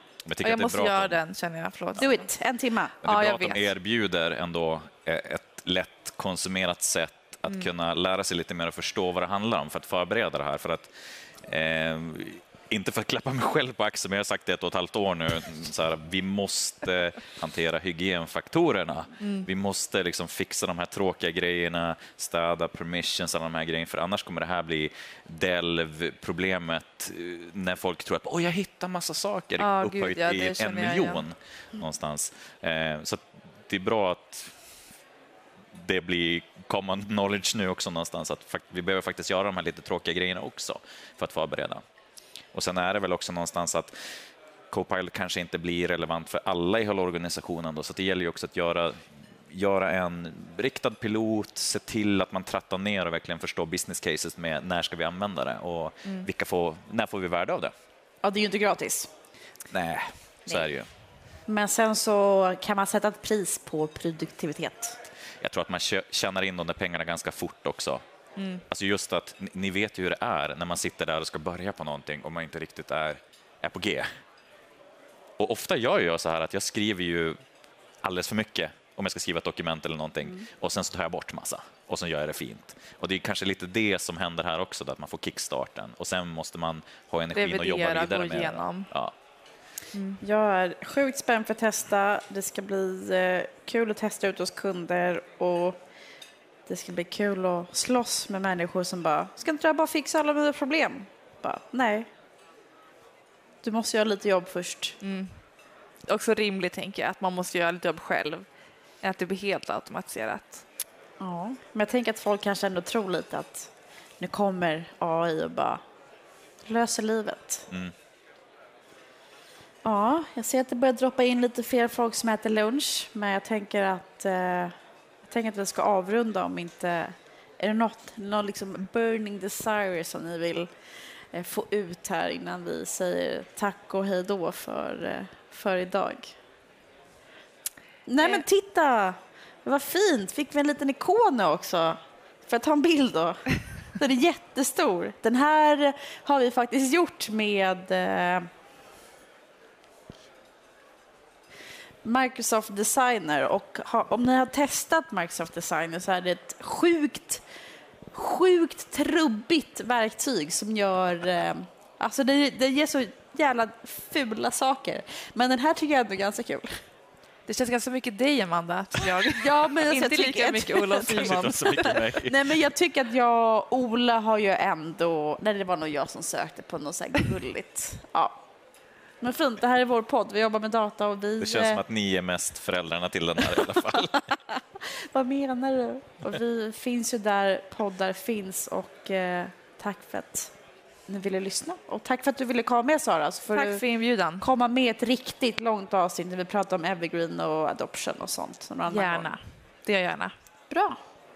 Men jag jag att det är måste göra den, känner jag. Förlåt. Do it, en timme. men det är Ja, bra jag att de erbjuder ändå eh, ett lätt konsumerat sätt att Mm. kunna lära sig lite mer och förstå vad det handlar om för att förbereda det här. För att, eh, inte för att klappa mig själv på axeln, men jag har sagt det ett och ett halvt år nu. Så här, vi måste hantera hygienfaktorerna. Mm. Vi måste liksom fixa de här tråkiga grejerna, städa permissions, alla de här grejerna, för annars kommer det här bli delv-problemet eh, när folk tror att Åh, jag hittar massa saker Ja, gud, upphöjt ja, det i en känner jag miljon igen. någonstans. Eh, så det är bra att det blir common knowledge nu också någonstans, att vi behöver faktiskt göra de här lite tråkiga grejerna också för att förbereda. Och sen är det väl också någonstans att Copilot kanske inte blir relevant för alla i hela organisationen då, så det gäller ju också att göra göra en riktad pilot, se till att man trattar ner och verkligen förstår business cases med när ska vi använda det och vilka får, när får vi värde av det? Ja, det är ju inte gratis. Nej, så är det ju. Men sen så kan man sätta ett pris på produktivitet. Jag tror att man tjänar in de där pengarna ganska fort också. Alltså just att ni- vet ju hur det är när man sitter där och ska börja på någonting och man inte riktigt är, är på G. Och ofta gör jag så här att jag skriver ju alldeles för mycket om jag ska skriva ett dokument eller någonting och sen så tar jag bort massa och sen gör jag det fint. Och det är kanske lite det som händer här också, att man får kickstarten och sen måste man ha energin och jobba Revidera, vidare med det. igenom. Ja. Jag är sjukt spänd för att testa. Det ska bli eh, kul att testa ut hos kunder och det ska bli kul att slåss med människor som bara, ska inte jag bara fixa alla mina problem? Bara, nej. Du måste göra lite jobb först. Också rimligt, tänker jag, att man måste göra lite jobb själv. Att det blir helt automatiserat. Ja. Men jag tänker att folk kanske ändå tror lite att nu kommer AI och bara löser livet. Mm. Ja, jag ser att det börjar droppa in lite fler folk som äter lunch, men jag tänker att, eh, tänker att vi ska avrunda om inte... Är det något, någon liksom burning desire som ni vill eh, få ut här innan vi säger tack och hej då för, eh, för idag. Nej men titta! Vad fint! Fick vi en liten ikon nu också? Får jag ta en bild då? Den är jättestor. Den här har vi faktiskt gjort med eh, Microsoft Designer och ha, om ni har testat Microsoft Designer så är det ett sjukt, sjukt trubbigt verktyg som gör, eh, alltså det, det ger så jävla fula saker. Men den här tycker jag ändå är ganska kul. Det känns ganska mycket dig, Amanda. Jag. Ja, men alltså, Inte jag lika mycket Olof Kanske Simon. inte så mycket mig. Nej, men jag tycker att jag och Ola har ju ändå... Nej, det var nog jag som sökte på något så här gulligt. Ja. Men fint, det här är vår podd. Vi jobbar med data och vi... Det känns som eh, att ni är mest föräldrarna till den här i alla fall. Vad menar du? Och vi finns ju där poddar finns och eh, tack för att ni ville lyssna. Och tack för att du ville komma med Sara. Så får Tack för inbjudan. komma med ett riktigt långt avsnitt när vi pratar om evergreen och adoption och sånt. annan gång. Gärna. Det gör jag gärna. Bra.